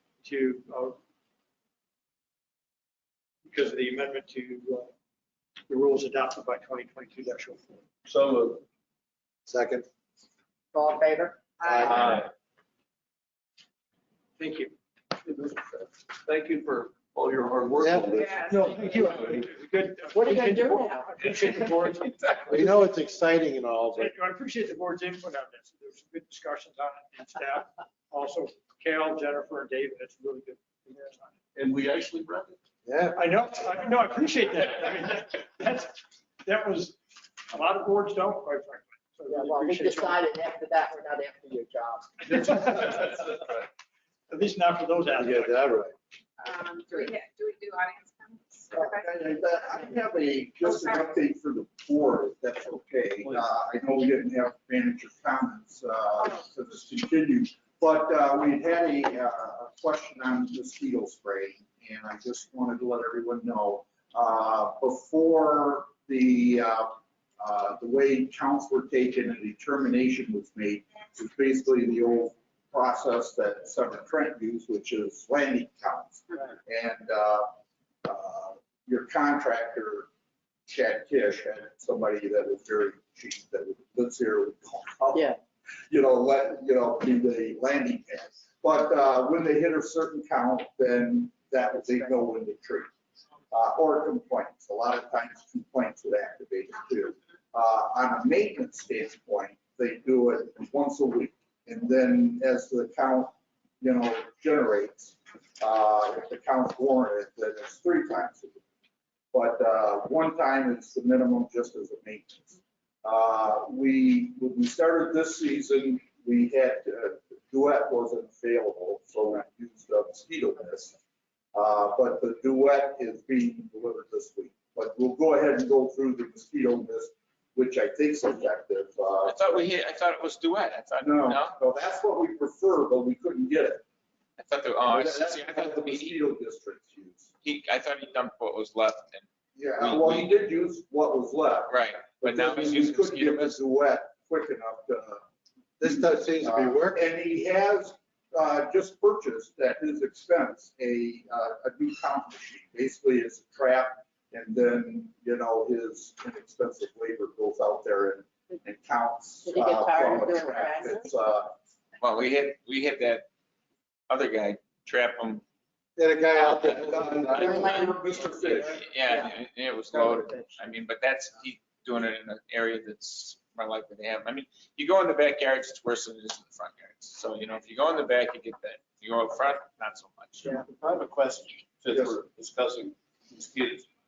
to, uh, because of the amendment to uh, the rules adopted by 2022-04. So moved. Second. All in favor? Thank you. Thank you for all your hard work. Yeah. Yes. No, thank you. Good. What are you gonna do now? I appreciate the board's We know it's exciting and all, but I appreciate the board's input on this. There was some good discussions on it and staff. Also, Cal, Jennifer, and David, it's really good. And we actually read it. yeah, I know, I know, I appreciate that. I mean, that- that's, that was, a lot of boards don't, quite frankly. So I Yeah, really Well, we appreciate y'all. decided after that, we're not after your job. At least not for those out you there. got that right. Um, do we, do we do audience comments? Okay. I have a, just an update for the board, if that's okay. Uh, I know we didn't have manager comments, uh, so this continues. But, uh, we had a, uh, a question on mosquito spray, and I just wanted to let everyone know, uh, before the, uh, uh, the way counts were taken and determination was made, was basically the old process that Senator Trent used, which is landing counts. And, uh, uh, your contractor, Chad Kish, had somebody that was very cheap, that lives here. would call up, Yeah. You know, let, you know, do the landing pad. But uh, when they hit a certain count, then that was, they know when to treat. Uh, Or complaints, a lot of times complaints would activate it too. Uh, On a maintenance standpoint, they do it once a week. And then as the count, you know, generates, uh, if the count's warranted, then it's three times a week. But uh, one time is the minimum just as a maintenance. Uh, We, when we started this season, we had, uh, duet wasn't available, so we used a mosquito mist. Uh, But the duet is being delivered this week. But we'll go ahead and go through the mosquito mist, which I think is effective. Uh, I thought we, I thought it was duet. I thought, No, no, no, that's what we prefer, but we couldn't get it. I thought, the- oh, I That- that's see, I thought what The he, mosquito districts use. he, I thought he dumped what was left and, Yeah, We- well, we- he did use what was left. right, but now then he's we using couldn't mosquito get him mist. a duet quick enough to. uh, This stuff seems to be working. And he has uh, just purchased at his expense a, uh, a new count machine. Basically, it's a trap and then, you know, his inexpensive labor goes out there and, and counts. Did he get uh, tired from of a doing trap. it? It's, uh, Well, we had, we had that other guy trap him. Get a guy out there. I don't know. Mr. Fish. Yeah, and it was loaded. I mean, but that's, he doing it in an area that's more likely to have, I mean, you go in the backyards, it's worse than it is in the front yards. So, you know, if you go in the back, you get that. You go up front, not so much. I have a question, since Yes, we're discussing mosquitoes.